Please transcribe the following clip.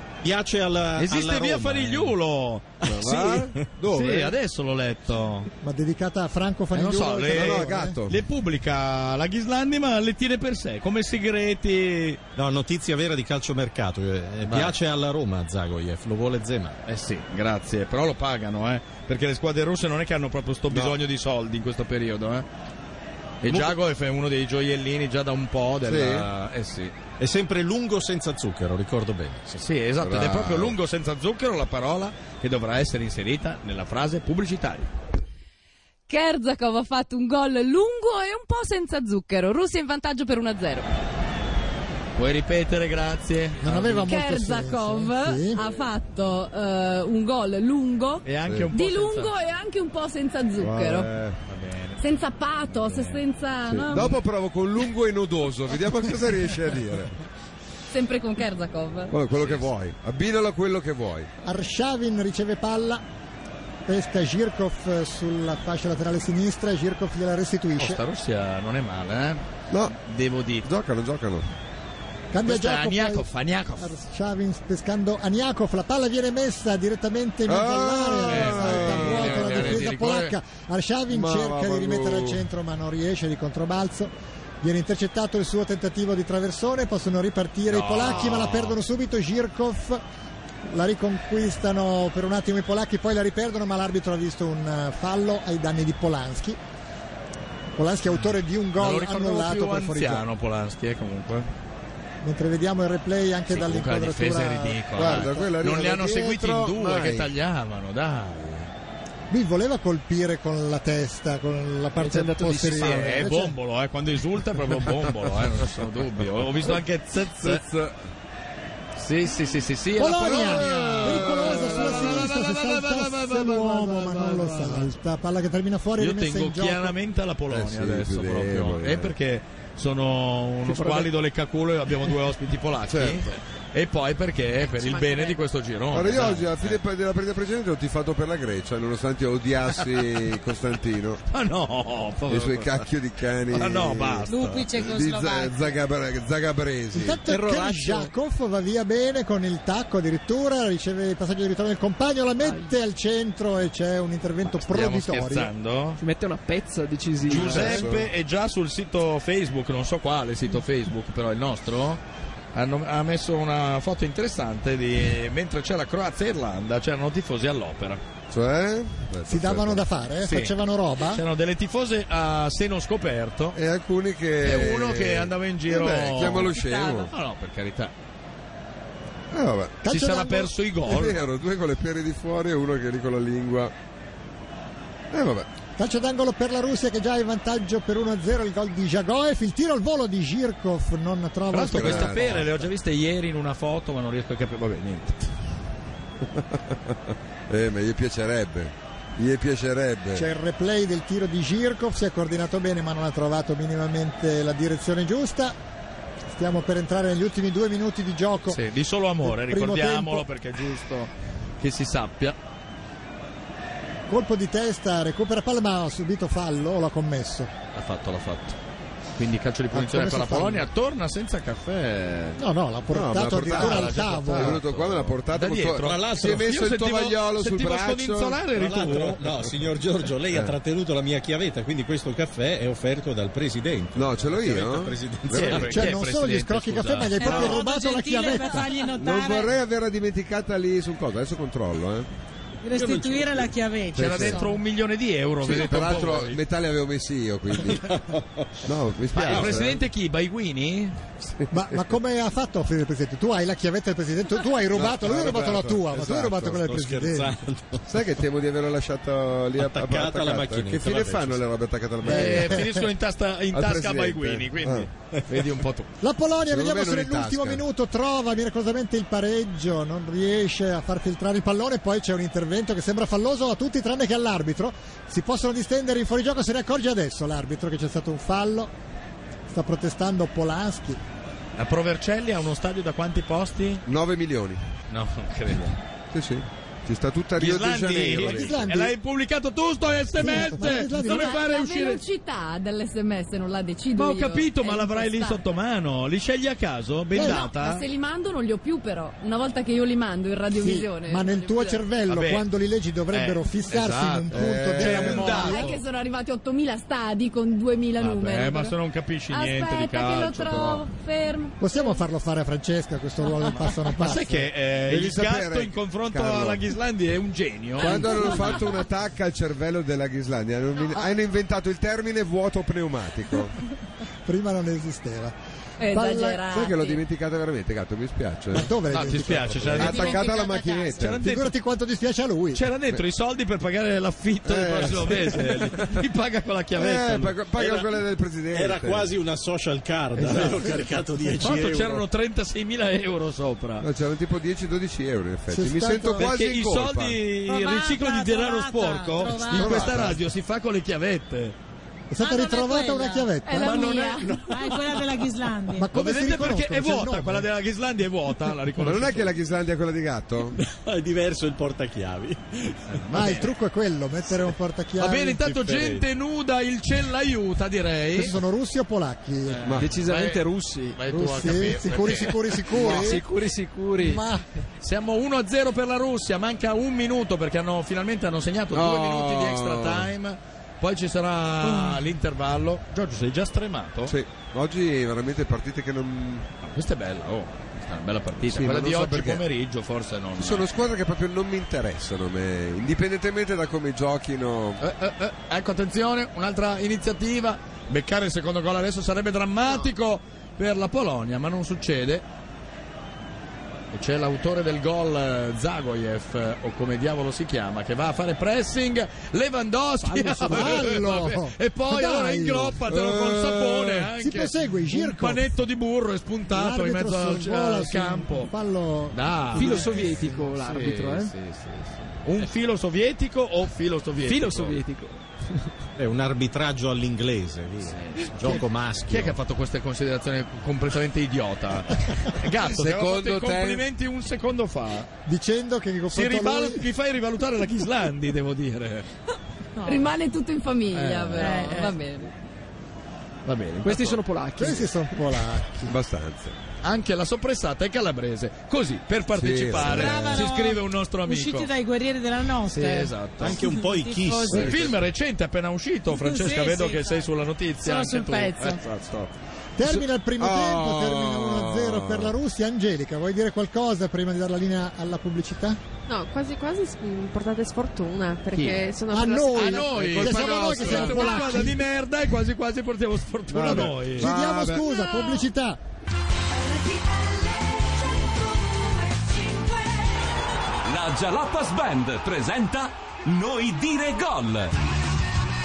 Piace alla Esiste alla via Roma, Farigliulo. eh. Sì. Sì. Sì, adesso l'ho letto. Ma dedicata a Franco Eh, non Fanigliolo. so, che le, lavora, eh. le pubblica la Ghislandi ma le tiene per sé, come segreti. No, notizia vera di calciomercato. eh, eh, Vai. Piace alla Roma Zagoyev, lo vuole Zema. Eh sì, grazie, però lo pagano, eh, perché le squadre russe non è che hanno proprio sto bisogno di soldi in questo periodo, eh. E Mo- Giago è uno dei gioiellini già da un po' della... Eh sì. È sempre lungo senza zucchero, ricordo bene. Sì, Esatto, ed è proprio lungo senza zucchero la parola che dovrà essere inserita nella frase pubblicitaria. Kerzakov ha fatto un gol lungo e un po' senza zucchero. Russia in vantaggio per 1-0. Puoi ripetere, grazie? Non aveva molto Kerzakov ha fatto eh, un gol lungo, E anche un po' di senza- lungo e anche un po' senza zucchero. Vabbè, va bene. Senza pathos, senza... Sì. no? Dopo provo con lungo e nodoso, vediamo cosa riesci a dire. Sempre con Kerzakov. Vabbè, quello che vuoi, abbinalo a quello che vuoi. Arshavin riceve palla, pesca Girkov sulla fascia laterale sinistra e Girkov gliela Oh, restituisce. sta Russia non è male, eh? No. Devo dire. Giocano, Oh, giocano. Cambia Questa è gioco. Aniakov, poi Aniakov. Arshavin pescando Aniakov, la palla viene messa direttamente in mezzo Ah! Eh, all'area. salta a vuoto la difesa polacca. Arshavin Ma cerca vaffanculo. di rimettere al centro, ma non riesce di controbalzo. Viene intercettato il suo tentativo di traversone, possono ripartire i No. polacchi, ma la perdono subito. Girkov la riconquistano per un attimo i polacchi, poi la riperdono, ma l'arbitro ha visto un eh, fallo ai danni di Polanski. Polanski autore di un Non lo gol ricordavo annullato più per fuorigioco. anziano Polanski, eh, comunque. Mentre vediamo il replay anche Sì, comunque la dall'inquadratura. difesa è ridicola. Guarda, eh. quella non arriva li da hanno dietro, seguiti in due mai. che tagliavano, dai. Lui voleva colpire con la testa, con la parte posteriore. Sì, è Invece- bombolo, eh, quando esulta è proprio bombolo, eh, non ci sono dubbi. Ho visto anche Zez. Sì, sì, sì, sì, sì. è la Polonia! Polonia. Pericolosa sulla sinistra, se saltasse l'uomo, ma non lo salta. Palla che termina fuori e Io rimessa tengo in gioco. chiaramente alla Polonia Eh sì, adesso direi, proprio. magari. È perché sono uno Ci provo- squallido leccaculo e abbiamo due ospiti polacchi. Certo. E poi perché per il bene di questo girone. Guarda, io dai. oggi alla fine della partita precedente ho tifato per la Grecia, nonostante odiassi Costantino. Ma Ah, no, I suoi povero. cacchio di cani. Ma Ah, no, basta. Lupi Di Za- cecoslovacchi. Zagabra- Zagabresi. Intanto Kerjakov va via bene con il tacco addirittura, riceve il passaggio di ritorno del compagno, la mette al centro e c'è un intervento proditorio. Ci mette una pezza decisiva. Giuseppe è già sul sito Facebook, non so quale sito Facebook, però il nostro. hanno- ha messo una foto interessante di mentre c'è la Croazia e Irlanda c'erano tifosi all'opera. Cioè? Si davano da fare, eh? Sì. facevano roba. C'erano delle tifose a seno scoperto e alcuni che. E uno che andava in giro. Vabbè, chiamalo scemo. No, no, per carità. Eh, vabbè. Si sarà perso i gol. È vero, due con le pere di fuori e uno che è lì con la lingua. E vabbè. Calcio d'angolo per la Russia che già è in vantaggio per 1-0 il gol di Jagoev, il tiro al volo di Girkov non trova Tra l'altro il queste spazio. pere le ho già viste ieri in una foto, ma non riesco a capire. Vabbè, niente. Eh, ma gli piacerebbe. Gli piacerebbe. Ah, C'è il replay del tiro di Girkov, si è coordinato bene ma non ha trovato minimamente la direzione giusta. Stiamo per entrare negli ultimi due minuti di gioco. Sì, di solo amore, Del primo ricordiamolo tempo. perché è giusto che si sappia. Colpo di testa, recupera palla ma ha subito fallo o l'ha commesso? L'ha fatto, l'ha fatto. Quindi calcio di punizione come per si la fa? Polonia, torna senza caffè. No, no, l'ha portato addirittura al tavolo. È venuto qua, me l'ha portato. Da col dietro. to- Tra l'altro, si è messo io il sentivo- tovagliolo sul sentivo braccio. scodinzolare, Tra l'altro, no, signor Giorgio, lei ha Eh. trattenuto la mia chiavetta, quindi questo caffè è offerto dal presidente. No, ce l'ho La io? chiavetta Vero? Cioè, presidenziale. Chi è non il solo gli presidente, scrocchi scusa? caffè, ma gli hai Era proprio un modo rubato la gentile per chiavetta. fargli notare. Non vorrei averla dimenticata lì sul coso. Adesso controllo, eh. Restituire la chiavetta. C'era dentro un milione di euro. Sì, vedete un po' peraltro voi. il metà avevo messi io, quindi. No, mi Ma spiace. Ah, il presidente chi? Baiguini? Ma, ma come ha fatto a offrire il presidente? Tu hai la chiavetta del presidente, tu hai rubato, No, lui ha l'ha rubato la rubato, tua, ma tu hai esatto. rubato quella del Sto presidente. Sai che temo di averla lasciata lì Attaccata alla macchinetta, Che fine vabbè, fanno ci le robe attaccate alla Eh, macchinetta? finiscono in, tasta- in Al tasca a presidente. Ah. Eh. Baiguini, quindi vedi un po' tu. La Polonia, Secondo vediamo me se non in nell'ultimo tasca. minuto trova miracolosamente il pareggio, non riesce a far filtrare il pallone, poi c'è un intervento che sembra falloso a tutti tranne che all'arbitro. Si possono distendere in fuorigioco, se ne accorge adesso l'arbitro che c'è stato un fallo. Sta protestando Polanski. La Provercelli ha uno stadio da quanti posti? 9 milioni. No, non credo. Sì, sì. Ci sta tutta Rio de Janeiro. Ghislandi, e l'hai pubblicato tu sto Ma sms come la- fare a la uscire velocità dell'SMS non la decido ma ho io, eh, capito è ma l'avrai lì impostata. sotto mano li scegli a caso Eh, no, ma bellata se li mando non li ho più però una volta che io li mando in radiovisione ma nel tuo cervello, Vabbè. quando li leggi, dovrebbero Eh, fissarsi in un esatto. punto Eh, della c'è un memoria. non è che sono arrivati 8000 stadi con 2000 numeri Vabbè, ma se non capisci niente di aspetta che lo calcio trovo però. fermo Possiamo farlo fare a Francesca questo ruolo del passo non ma passa? sai che eh, Devi il sapere, gatto in confronto Carlo. alla Ghislandi è un genio Quando hanno fatto un'attacca al cervello della Ghislandia hanno, hanno inventato il termine vuoto pneumatico. Prima non esisteva. Ah, Esagerati. Sai che l'ho dimenticata veramente, gatto, mi spiace. Ma dove l'hai No, ti dimenticato? spiace, È c'era dentro, attaccata alla C'era macchinetta. dentro- Figurati quanto dispiace a lui. c'era dentro i soldi per pagare l'affitto del Eh, prossimo sì. mese eh, li paga con la chiavetta Eh, lui. paga, paga quella del presidente. Era quasi una social card, avevo caricato 10 Quanto euro. c'erano 36.000 euro sopra No, c'erano tipo 10-12 euro in effetti. C'è Mi stato- sento Eh, quasi perché in i colpa. soldi il Trovata, riciclo di denaro trovata, sporco trovata. in questa Trovata. radio si fa con le chiavette È stata Ah, non è ritrovata quella. Eh, una chiavetta. È la Ma non- mia. Ah, è quella della Ghislandi. Ma Lo come si vedete perché Cioè, riconoscono? è C'è il vuota, nome? quella della Ghislandia è vuota, la Ma riconosco. non è che la Ghislandia è quella di gatto? È diverso il portachiavi. Ma il trucco è quello, mettere un portachiavi. Va bene, intanto Differente. gente nuda, il cell aiuta, Questi direi. sono russi o polacchi? Eh, Ma- Decisamente Beh, russi. Vai tu a russi? capire, Sicuri, perché- sicuri, Ah, sicuri? Sicuri, sicuri. Ma Siamo 1-0 per la Russia, manca un minuto perché hanno, finalmente hanno segnato due No. Oh. minuti di extra time. Poi ci sarà l'intervallo. Giorgio, sei già stremato? Sì, oggi veramente partite che non. Ah, questa è bella, oh. Questa è una bella partita. Sì, ma Quella non di so oggi perché. pomeriggio forse non. Sono squadre che proprio non mi interessano, a me. indipendentemente da come giochino. Eh, eh, eh, ecco attenzione, un'altra iniziativa. Beccare il secondo gol adesso sarebbe drammatico per la Polonia, ma non succede. E c'è l'autore del gol eh, Zagoyev, eh, o come diavolo si chiama, che va a fare pressing. Lewandowski Fallo su fallo. Vabbè. e poi Dai. allora ingroppa col sapone. Anche. si prosegue, Un Girko. panetto di burro è spuntato in mezzo al, al campo. Fallo. Dai. Filo sovietico l'arbitro, eh? Sì, sì, sì, sì. Un filo sovietico o filo sovietico? Filo sovietico. È un arbitraggio all'inglese, via. gioco maschio. Chi è che ha fatto queste considerazioni completamente idiota? Gatto, ti avevo fatto Secondo i te- complimenti un secondo fa. Dicendo che in Si confronto a rival- lui- mi fai rivalutare la Ghislandi, devo dire. rimane tutto in Eh, famiglia però eh. va bene Va bene. Questi intanto sono polacchi. Questi sono polacchi. Abbastanza. Anche la soppressata è calabrese. Così, per partecipare, Sì, Bravano, si scrive un nostro amico. Usciti dai guerrieri della Sì, notte. esatto. Anche un po' i kiss. Un film recente appena uscito, Francesca, Sì, vedo sì, che dai. sei sulla notizia. Sono anche sul tu. pezzo. Ah, Esatto. Termina il primo Oh. tempo, termina 1-0 per la Russia. Angelica, vuoi dire qualcosa prima di dare la linea alla pubblicità? No, quasi quasi mm, portate sfortuna perché sono Ah, A sulla- noi, Eh, A noi, che siamo noi che Nostra. siamo una squadra polacchi. di merda e quasi quasi portiamo sfortuna a Vabbè. noi. Ci diamo Vabbè. scusa, pubblicità. La Jalapas Band presenta Noi dire gol.